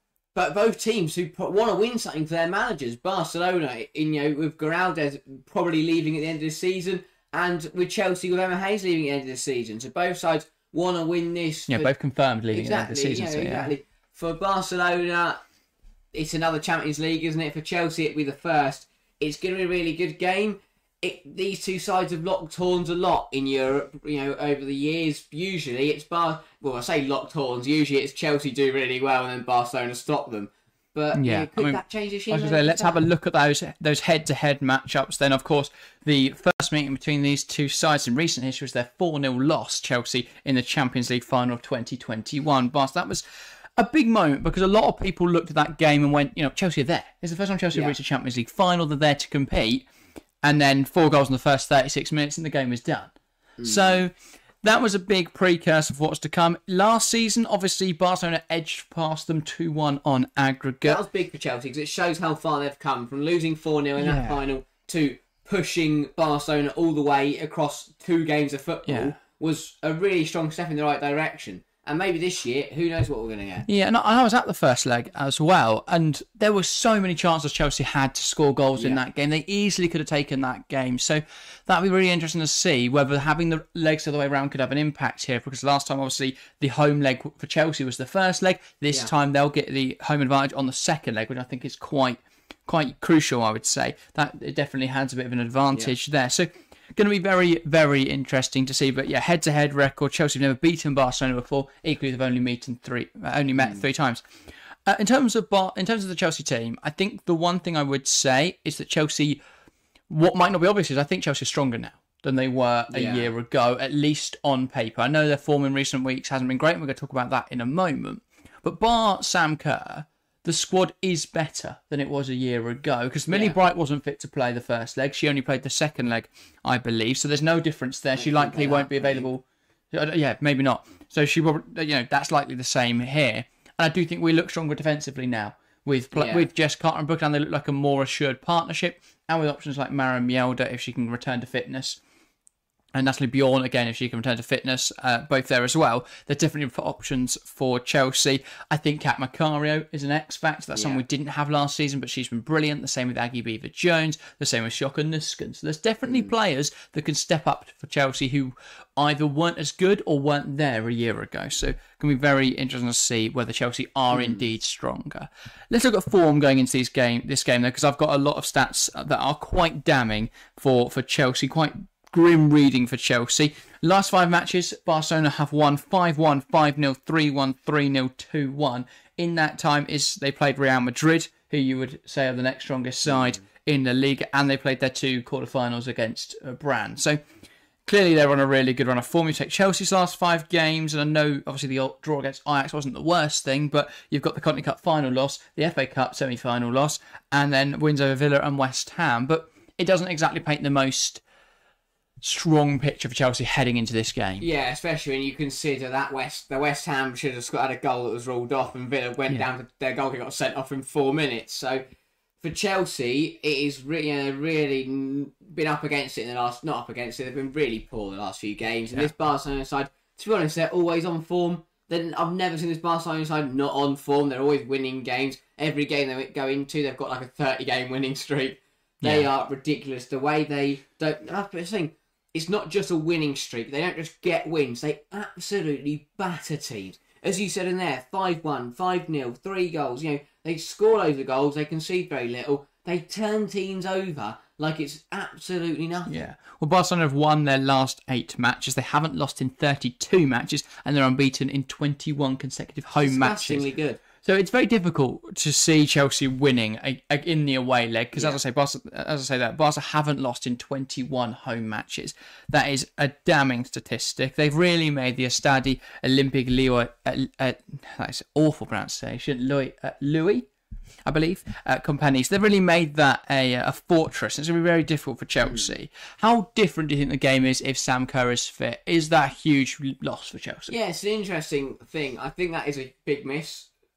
but both teams who want to win something for their managers. Barcelona, in, you know, with Giraldez probably leaving at the end of the season, and with Chelsea with Emma Hayes leaving at the end of the season. So both sides want to win this. Yeah, for, both confirmed leaving exactly, at the end of the season. Yeah, so, yeah. exactly. For Barcelona, it's another Champions League, isn't it? For Chelsea, it'll be the first. It's going to be a really good game it, these two sides have locked horns a lot in Europe, you know, over the years. Usually it's Bar. Well, I say locked horns. Usually it's Chelsea do really well and then Barcelona stop them. But yeah, could I mean, that change this year? Say, let's have a look at those those head-to-head matchups. Then, of course, the first meeting between these two sides in recent history was their 4-0 loss, Chelsea, in the Champions League final of 2021. But that was a big moment because a lot of people looked at that game and went, you know, Chelsea are there. It's the first time Chelsea yeah. reached a Champions League final. They're there to compete and then four goals in the first 36 minutes and the game was done. Mm. So that was a big precursor of what's to come. Last season, obviously, Barcelona edged past them 2 1 on aggregate. That was big for Chelsea because it shows how far they've come from losing 4 0 in yeah. that final to pushing Barcelona all the way across two games of football. Yeah. Was a really strong step in the right direction. And maybe this year, who knows what we're going to get? Yeah, and I was at the first leg as well, and there were so many chances Chelsea had to score goals yeah. in that game. They easily could have taken that game. So that'd be really interesting to see whether having the legs the other way around could have an impact here. Because last time, obviously, the home leg for Chelsea was the first leg. This yeah. time, they'll get the home advantage on the second leg, which I think is quite quite crucial. I would say that it definitely has a bit of an advantage yeah. there. So Going to be very, very interesting to see. But yeah, head-to-head record. Chelsea have never beaten Barcelona before. Equally, they've only met three, uh, only met mm. three times. Uh, in terms of Bar- in terms of the Chelsea team, I think the one thing I would say is that Chelsea, what might not be obvious is I think Chelsea are stronger now than they were a yeah. year ago, at least on paper. I know their form in recent weeks hasn't been great, and we're going to talk about that in a moment. But bar Sam Kerr, the squad is better than it was a year ago because Millie yeah. Bright wasn't fit to play the first leg. She only played the second leg, I believe. So there's no difference there. She likely won't be available. Yeah, maybe not. So she will. You know, that's likely the same here. And I do think we look stronger defensively now with yeah. with Jess Carter and Brooklyn. They look like a more assured partnership, and with options like Maren Mjelde if she can return to fitness and Nathalie Björn again if she can return to fitness, uh, both there as well. They're different options for Chelsea. I think Kat Macario is an X factor. That's yeah. someone we didn't have last season, but she's been brilliant. The same with Aggie Beever-Jones. The same with Sjoeke Nüsken. So there's definitely mm. players that can step up for Chelsea who either weren't as good or weren't there a year ago. So it can be very interesting to see whether Chelsea are mm. indeed stronger. Let's look at form going into this game. This game though, because I've got a lot of stats that are quite damning for for Chelsea. Quite grim reading for Chelsea. Last five matches, Barcelona have won 5 1, 5 0, 3 1, 3 0, 2 1. In that time, is they played Real Madrid, who you would say are the next strongest side in the league, and they played their two quarterfinals against uh, Brann. So clearly they're on a really good run of form. You take Chelsea's last five games, and I know obviously the draw against Ajax wasn't the worst thing, but you've got the Continental Cup final loss, the FA Cup semi final loss, and then wins over Villa and West Ham. But it doesn't exactly paint the most strong picture for Chelsea heading into this game. Yeah, especially when you consider that West the West Ham should have had a goal that was ruled off, and Villa went yeah. down to their goal got sent off in four minutes. So for Chelsea, it is really, you know, really been up against it in the last. Not up against it. They've been really poor the last few games. And yeah. this Barcelona side, to be honest, they're always on form. Then I've never seen this Barcelona side not on form. They're always winning games. Every game they go into, they've got like a thirty game winning streak. They yeah. are ridiculous. The way they don't. That's the thing it's not just a winning streak. They don't just get wins. They absolutely batter teams. As you said in there, 5-1, 5-0, three goals. You know, they score loads of goals. They concede very little. They turn teams over like it's absolutely nothing. Yeah. Well, Barcelona have won their last eight matches. They haven't lost in 32 matches, and they're unbeaten in 21 consecutive home matches. good. So it's very difficult to see Chelsea winning a, a, in the away leg because, as I say, Barca, as I say that Barca haven't lost in 21 home matches. That is a damning statistic. They've really made the Estadi Olympique Lyon, uh, uh, that's awful pronunciation, Louis, uh, Louis I believe, uh, companies. They've really made that a, a fortress. It's going to be very difficult for Chelsea. How different do you think the game is if Sam Kerr is fit? Is that a huge loss for Chelsea? Yeah, it's an interesting thing. I think that is a big miss,